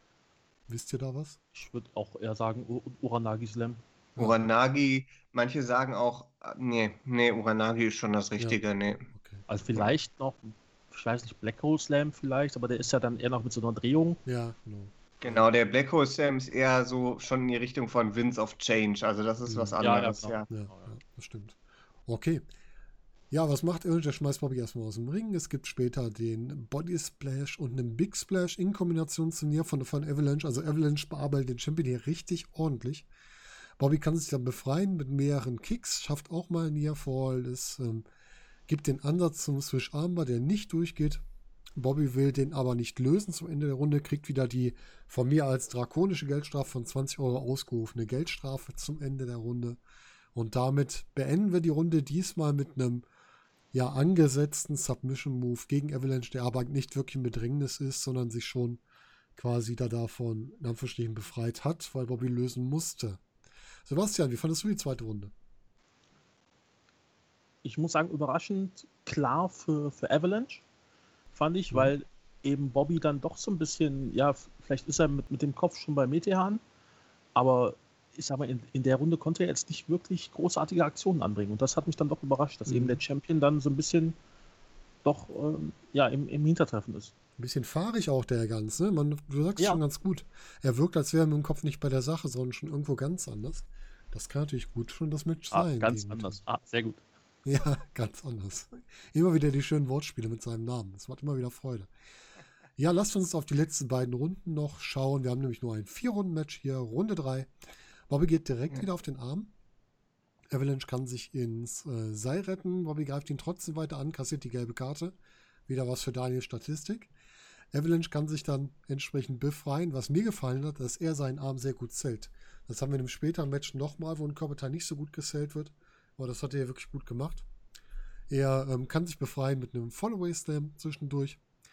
Wisst ihr da was? Ich würde auch eher sagen Uranagi-Slam. Uranagi, manche sagen auch, nee, nee, Uranagi ist schon das Richtige, ja. nee. Okay. Also vielleicht noch, ich weiß nicht, Black Hole Slam vielleicht, aber der ist ja dann eher noch mit so einer Drehung. Ja, genau. Genau, der Black Hole Sam ist eher so schon in die Richtung von Winds of Change. Also das ist was anderes, ja. ja, ja. ja, das stimmt. Okay. Ja, was macht er? Der schmeißt Bobby erstmal aus dem Ring. Es gibt später den Body Splash und einen Big Splash in Kombination zu Nier von, von Avalanche. Also Avalanche bearbeitet den Champion hier richtig ordentlich. Bobby kann sich dann befreien mit mehreren Kicks, schafft auch mal Near Fall. Es ähm, gibt den Ansatz zum Swish Armbar, der nicht durchgeht. Bobby will den aber nicht lösen zum Ende der Runde, kriegt wieder die von mir als drakonische Geldstrafe von 20 Euro ausgerufene Geldstrafe zum Ende der Runde. Und damit beenden wir die Runde diesmal mit einem ja angesetzten Submission Move gegen Avalanche, der aber nicht wirklich ein Bedrängnis ist, sondern sich schon quasi da davon in Anführungsstrichen befreit hat, weil Bobby lösen musste. Sebastian, wie fandest du die zweite Runde? Ich muss sagen, überraschend klar für, für Avalanche fand ich, mhm. weil eben Bobby dann doch so ein bisschen, ja, vielleicht ist er mit, mit dem Kopf schon bei Metehan, aber ich sag mal, in, in der Runde konnte er jetzt nicht wirklich großartige Aktionen anbringen. Und das hat mich dann doch überrascht, dass mhm. eben der Champion dann so ein bisschen doch ähm, ja, im, im Hintertreffen ist. Ein bisschen fahrig auch der Ganze. Ne? Man, du sagst ja. schon ganz gut. Er wirkt, als wäre er mit dem Kopf nicht bei der Sache, sondern schon irgendwo ganz anders. Das kann natürlich gut schon das Match ah, sein. Ganz anders. Ah, sehr gut. Ja, ganz anders. Immer wieder die schönen Wortspiele mit seinem Namen. Das macht immer wieder Freude. Ja, lasst uns auf die letzten beiden Runden noch schauen. Wir haben nämlich nur ein Vier-Runden-Match hier, Runde 3. Bobby geht direkt ja. wieder auf den Arm. Avalanche kann sich ins äh, Seil retten. Bobby greift ihn trotzdem weiter an, kassiert die gelbe Karte. Wieder was für Daniels Statistik. Avalanche kann sich dann entsprechend befreien. Was mir gefallen hat, dass er seinen Arm sehr gut zählt. Das haben wir in einem späteren Match nochmal, wo ein Körperteil nicht so gut gezählt wird. Aber das hat er wirklich gut gemacht. Er ähm, kann sich befreien mit einem Followaway Slam zwischendurch.